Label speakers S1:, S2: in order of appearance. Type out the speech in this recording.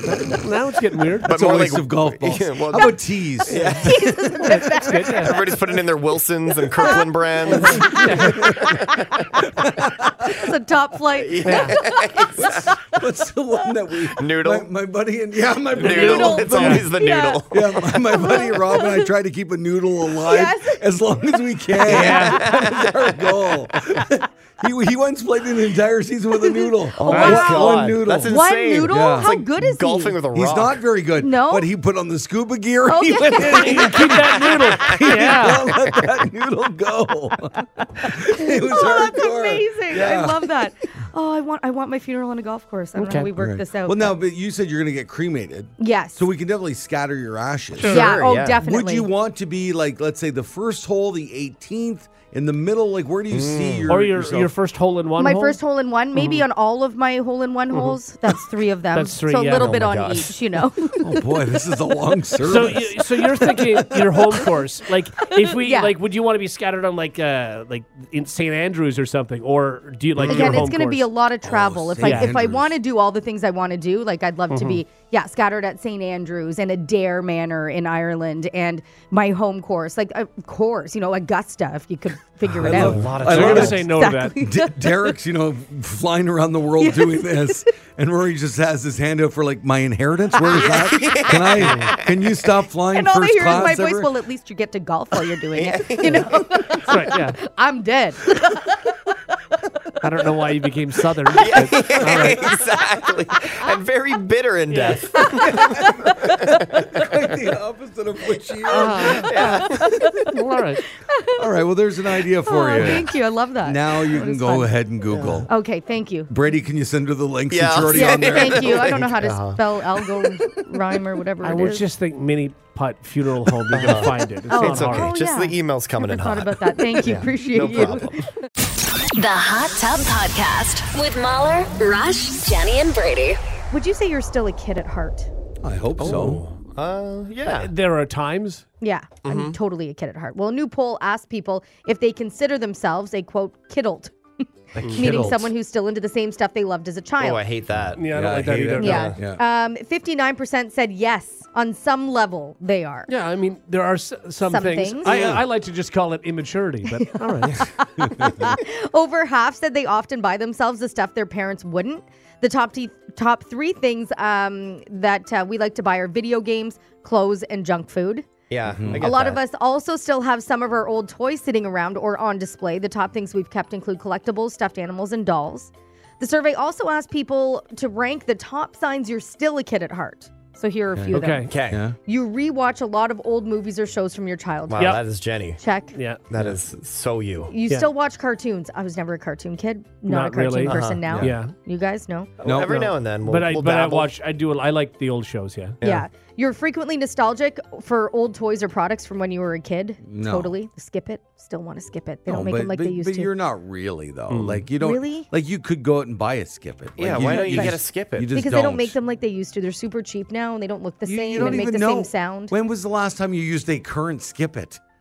S1: now it's getting weird.
S2: But
S3: It's a
S2: more
S3: waste
S2: like
S3: of golf balls.
S2: Yeah, well-
S3: How about tees?
S1: It's good. yeah.
S2: Everybody's putting in their Wilsons and Kirkland brands.
S4: It's a top flight.
S3: What's the one that we
S2: Noodle.
S3: My, my buddy and yeah, my buddy.
S2: noodle. It's always the
S4: Yeah.
S2: noodle.
S3: Yeah, my, my buddy Rob and I try to keep a noodle alive
S4: Yes.
S3: as long as we can. That's our goal. he, he once played an entire season with a noodle. Oh
S2: my God.
S3: One noodle.
S2: That's insane.
S4: One
S2: Insane.
S4: noodle?
S3: Yeah. It's
S4: How
S3: like
S4: good is
S2: Golfing
S4: he?
S2: with a rock.
S3: He's not very good.
S4: No?
S3: But he put on the scuba gear.
S4: Oh,
S3: he
S4: yeah.
S3: went in. He
S1: Keep that noodle. Yeah.
S3: don't let that noodle go. it was
S4: Oh,
S3: hardcore.
S4: that's amazing!
S3: Yeah.
S4: I love that. Oh, I want I want my funeral on a golf course. I don't know how we work
S3: Right.
S4: this out.
S3: Well, now, but you said you're going to get cremated.
S4: yes.
S3: So we can definitely scatter your ashes.
S4: yeah.
S2: Sure,
S4: Oh,
S2: yeah. Would
S4: definitely.
S3: Would you want to be like, let's say, the first hole, the 18th, in the middle? Like, where do you see your
S1: Hmm. Or your,
S3: yourself?
S1: your first hole in one
S4: my
S1: hole?
S4: first hole in one, maybe on all of my hole in one holes. That's three of them.
S1: That's three,
S4: So a
S1: yeah.
S4: little
S1: Oh
S4: bit
S2: my
S4: on
S2: God.
S4: each, you know.
S3: oh boy, this is a long
S1: So,
S3: service.
S1: you, so you're thinking your home course, like if we
S4: Yeah.
S1: like, would you want to be scattered on like uh like in St. Andrews or something, or do you like
S4: Again,
S1: your
S4: it's going to be a lot of travel. if
S3: St.
S4: I if I
S3: Oh, Andrews.
S4: want to do all the things I want to do, like I'd love to be yeah scattered at St Andrews and Adair Manor in Ireland and my home course, like of course you know Augusta if you could figure it out.
S2: lot of
S3: I
S1: I'm
S3: love
S1: going to
S3: it.
S1: say no to
S4: Exactly.
S3: D- Derek's, you know, flying around the world doing this, and Rory just has his hand out for like my inheritance. Where is that? Can I? Can you stop flying
S4: And all
S3: first
S4: they hear is
S3: class?
S4: my voice.
S3: ever?
S4: Well, at least you get to golf while you're doing it. You know,
S1: that. That's right, yeah.
S4: I'm dead.
S1: I don't know why you became Southern. but-
S2: exactly. And very bitter in death.
S3: Like the opposite of what you.
S4: Uh-huh.
S1: well, all right.
S3: All right. Well, there's an idea for
S4: Oh,
S3: you.
S4: Thank you. I love that.
S3: Now you can
S4: is
S3: go
S4: fun.
S3: ahead and Google.
S4: Okay. Thank you.
S3: Brady, can you send her the link since
S2: Yeah,
S3: you're already
S2: I'll
S4: Yeah,
S3: on there?
S4: thank you. I don't know how to spell algo rhyme or whatever
S1: I
S4: it
S1: would
S4: is.
S1: just think mini Putt Funeral Home, you're going to find it. It's,
S4: Oh.
S1: not
S2: It's okay.
S1: hard.
S4: Oh,
S2: Just the
S4: yeah.
S2: emails coming
S4: Never
S2: in
S4: thought
S2: hot.
S4: about that. Thank you. Appreciate
S2: No
S4: you.
S2: problem.
S5: The Hot Tub Podcast with Mahler, Rush, Jenny, and Brady.
S4: Would you say you're still a kid at heart?
S3: I hope
S1: Oh.
S3: so.
S2: Uh, yeah.
S1: There are times.
S4: Yeah, I'm totally a kid at heart. Well, a new poll asked people if they consider themselves a quote kiddled, meaning
S3: Kiddles.
S4: someone who's still into the same stuff they loved as a
S2: Oh,
S4: child.
S2: I hate that.
S1: Yeah, I don't
S3: Yeah, I
S1: like that
S3: hate
S1: either.
S3: it.
S4: yeah.
S3: Yeah.
S4: Um, 59% said yes. On some level, they are.
S1: Yeah, I mean, there are s- some,
S4: Some
S1: things.
S4: things.
S1: I, I like to just call it immaturity, but all right.
S4: Over half said they often buy themselves the stuff their parents wouldn't. The top t- top three things um, that uh, we like to buy are video games, clothes, and junk food.
S2: Yeah.
S3: Mm-hmm.
S2: I
S4: A
S2: get
S4: lot
S2: that.
S4: of us also still have some of our old toys sitting around or on display. The top things we've kept include collectibles, stuffed animals, and dolls. The survey also asked people to rank the top signs you're still a kid at heart. So here are a few of them.
S1: Okay.
S2: Okay.
S3: Yeah.
S4: You rewatch a lot of old movies or shows from your
S2: Wow,
S4: childhood.
S1: Yep.
S2: that is Jenny.
S4: Check.
S1: Yeah.
S2: That is so you.
S4: You
S1: Yeah.
S4: still watch cartoons. I was never a cartoon kid. Not, a
S1: Not
S4: cartoon
S1: really.
S4: person now.
S2: Uh-huh.
S1: Yeah.
S4: You guys know?
S3: No,
S2: Every
S3: no.
S2: now and then, we'll,
S1: But I
S2: we'll
S1: but I
S2: dabble.
S1: watch I do I like the old shows, yeah.
S4: Yeah. You're frequently nostalgic for old toys or products from when you were a kid.
S3: No.
S4: Totally. Skip it. Still want to skip it. They don't make
S3: but,
S4: them like
S3: but,
S4: they used
S3: but
S4: to.
S3: you're not really though. Like you don't
S4: Really?
S3: Like you could go out and buy a skip it. Like,
S2: Hmm. Yeah, why don't you get
S3: just-
S2: a skip it?
S3: You just
S4: because they don't make them like they used to. They're super cheap now, and they don't look the
S3: You, you
S4: same
S3: don't
S4: and make
S3: even
S4: the
S3: know.
S4: same sound.
S3: When was the last time you used a current skip it?